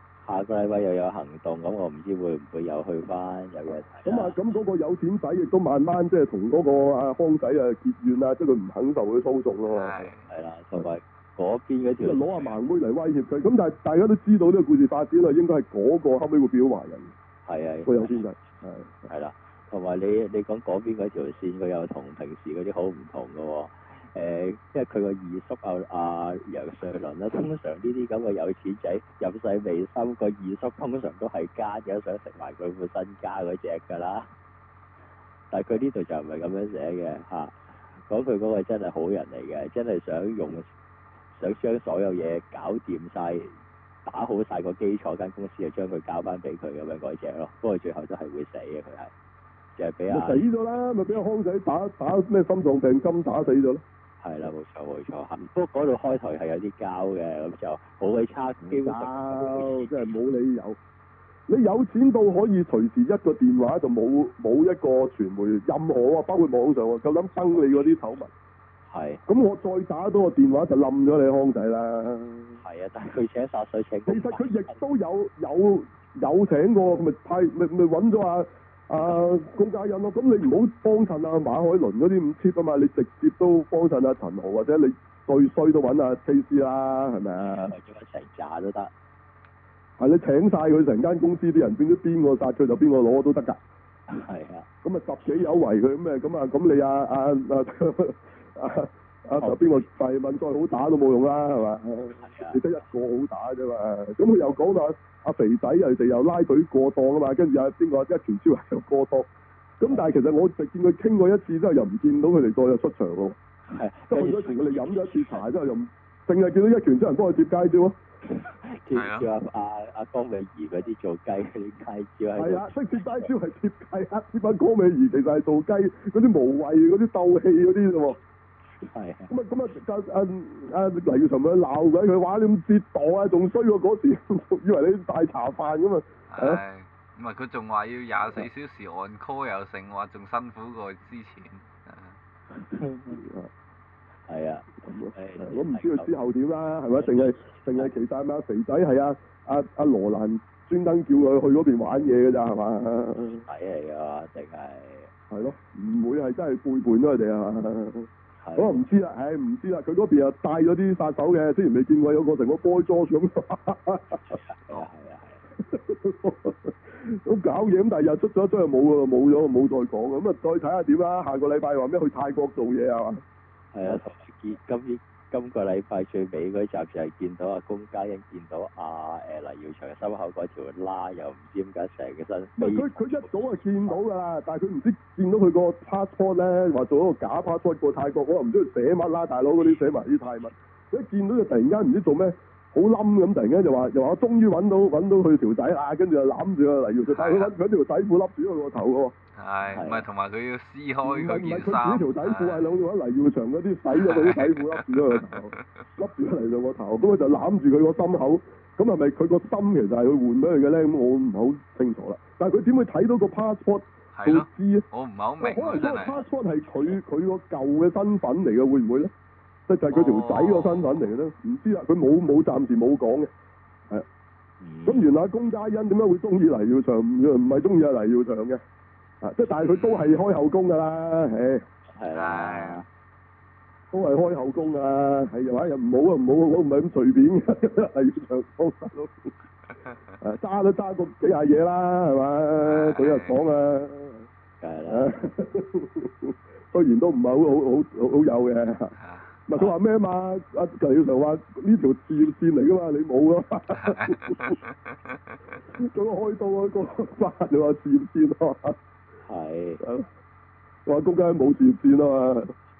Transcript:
下個禮拜又有行動，咁我唔知會唔會又去翻有嘢睇咁啊啦，。咁嗰個有錢仔亦都慢慢即係同嗰個阿康仔啊結怨啊，即係佢唔肯受佢操縱咯。係係啦，同埋嗰邊嗰即係條攞阿盲妹嚟威脅佢，咁但係大家都知道呢個故事發展啊啦，應該係嗰個後尾會變咗華人，係個有啊錢仔係係啦，同埋你你講嗰邊嗰條線，佢又同平時嗰啲好唔同嘅喎、誒，因為佢個二叔啊，阿楊瑞麟啦，通常呢啲咁嘅有錢仔入世未深，個二叔通常都係奸嘅，想食埋佢副身家嗰只㗎啦。但係佢呢度就唔係咁樣寫嘅嚇，講佢嗰個真係好人嚟嘅，真係想用想將所有嘢搞掂晒，打好晒個基礎，間公司就將佢交翻俾佢咁樣嗰只咯。不過最後都係會死嘅，佢係就係俾咪阿啊死咗啦，咪俾阿康仔打打咩心臟病針打死咗咯。係啦，冇錯冇錯嚇。不過嗰度開頭係有啲膠嘅，咁就好鬼差，基本上搞真係冇理由。你有錢到可以隨時一個電話就冇冇一個傳媒任何啊，包括網上啊，夠膽登你嗰啲醜聞。係咁我再打多個電話就冧咗你康仔啦。係啊，但係佢請殺水請其公實佢亦關都有有有請過，咪派咪咪揾咗阿阿高嘉欣咯。咁你唔好幫襯阿馬海倫嗰啲咁 cheap 啊嘛，你直接都幫襯阿陳豪或者你最衰都揾阿 K C 啦，係咪啊？佢做緊成扎都得，係你請晒佢成間公司啲人，變咗邊個殺佢就邊個攞都得㗎。係啊，咁啊十幾有圍佢咁啊咁啊咁你啊啊啊啊啊就邊個第問再好打都冇用啦，係嘛？係啊你，得一個好打啫嘛。咁佢又講到阿阿肥仔人哋又拉佢過檔啊嘛，跟住阿邊個一拳超人又過檔。咁但係其實我就見佢傾過一次之後，又唔見到佢哋再有出場喎。係即係去咗同佢哋飲咗一次茶之後，又唔淨係見到一拳超人幫佢接街招啊。叫叫阿阿阿江美儀嗰啲做雞 嗰啲雞招喺係度啊，即係接街招係接雞啊，接翻江美儀其實係做雞嗰啲無謂嗰啲鬥氣嗰啲啫喎。，係啊，咁啊咁啊，就啊啊黎耀祥咪鬧鬼佢話你咁折墮啊，仲衰過嗰時，以為你大茶飯咁啊！唉，唔係佢仲話要廿四小時 on call 又剩，話仲辛苦過之前。啊係啊，咁咯唉我唔知佢之後點啦，係咪？定係定係其實阿肥仔係啊阿阿羅蘭專登叫佢去嗰邊玩嘢嘅咋係嘛？睇嚟㗎嘛，啊定係係咯，唔會係真係背叛咗佢哋係嘛？我係啊唔知啦，唉唔知啦，佢嗰邊又帶咗啲殺手嘅，之前未見過有個成個 boy George 咁，係啊係啊 咁搞嘢咁，但係又出咗真係冇㗎啦，冇咗冇再講咁啊，再睇下點啦。下個禮拜話咩去泰國做嘢係嘛？係啊，同埋見今今個禮拜最尾嗰集就係見到阿龔嘉欣見到阿誒黎耀祥心口嗰條拉，又唔知點解成身唔嗯係佢佢一早就見到㗎啦，但係佢唔知見到佢個 passport 咧，話做一個假 passport 過泰國，我又唔知佢寫乜啦，大佬嗰啲寫埋啲泰文，佢一見到就突然間唔知做咩，好冧咁，突然間就話又話我終於揾到揾到佢條仔啦，跟住就攬住佢嚟，但係啊佢揾佢條底褲笠住佢個頭㗎喎。係，唔係同埋佢要撕開啊唔係佢唔係件佢衫。自己條底褲係唉兩條喺黎耀祥嗰啲洗 咗佢啲底褲笠住咗佢個頭，笠住咗黎耀個頭，咁佢就攬住佢個心口，咁係咪佢個心其實係佢換俾佢嘅咧？咁我唔係好清楚啦。但係佢點會睇到個 passport 係會咯，知咧？我唔係好明啊可喎，能真嗰個係。 passport 係佢佢個舊嘅身份嚟嘅，會唔會咧？即係就係佢條仔個身份嚟嘅咧？唔知啊，佢冇冇暫時冇講嘅。嗯嗯咁原來龔嘉欣點解會中意黎耀祥？唔唔係中意阿黎耀祥嘅，啊，即係但係佢都係開後宮㗎啦，唉。係啊啦，都係開後宮啊，係又話又唔好啊，唔好啊，我唔係咁隨便嘅， 係要長方大佬。誒揸都揸過幾下嘢啦，係嘛？佢又講啊，梗係啦，誒 雖然都唔係好好好好有嘅，啊唔係佢話咩嘛？阿陳耀祥話呢條事業線嚟㗎嘛，你冇啊嘛， 啊佢個開刀啊嗰個花，你話事業線啊嘛，係。佢話公家冇事業線啊嘛。